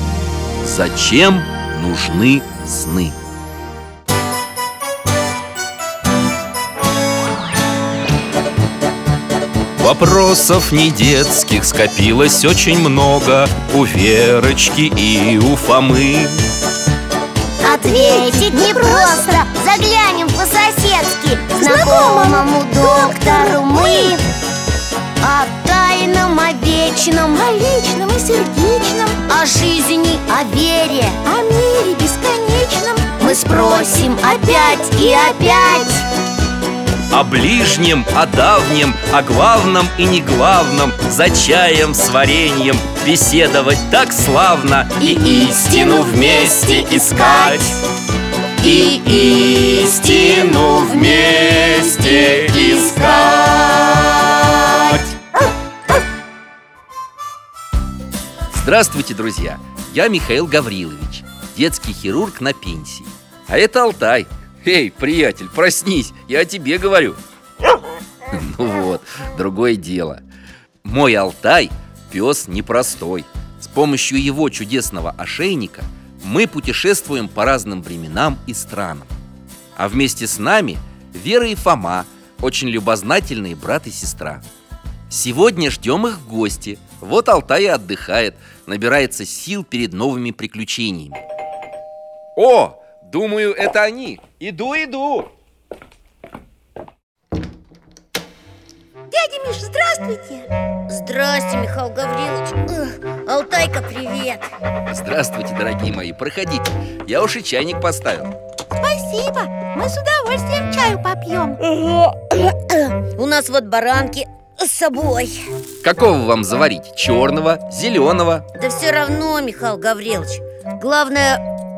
Зачем нужны сны? Вопросов не детских скопилось очень много У Верочки и у Фомы Ответить непросто Заглянем по-соседски Знакомому доктору мы О тайном, о вечном О личном и сердечном, О жизни, о вере о мире бесконечном Мы спросим опять и опять О ближнем, о давнем, о главном и не главном За чаем с вареньем беседовать так славно И истину вместе искать. И истину вместе искать Здравствуйте, друзья! Я Михаил Гаврилович, детский хирург на пенсии А это Алтай Эй, приятель, проснись, я о тебе говорю Ну вот, другое дело Мой Алтай – пес непростой С помощью его чудесного ошейника мы путешествуем по разным временам и странам А вместе с нами Вера и Фома, очень любознательные брат и сестра Сегодня ждем их в гости Вот Алтай и отдыхает, набирается сил перед новыми приключениями О, думаю, это они Иду, иду Дядя Миш, здравствуйте! Здрасте, Михаил Гаврилович Эх, Алтайка, привет Здравствуйте, дорогие мои, проходите Я уж и чайник поставил Спасибо, мы с удовольствием чаю попьем У нас вот баранки с собой Какого вам заварить? Черного, зеленого? Да все равно, Михаил Гаврилович Главное,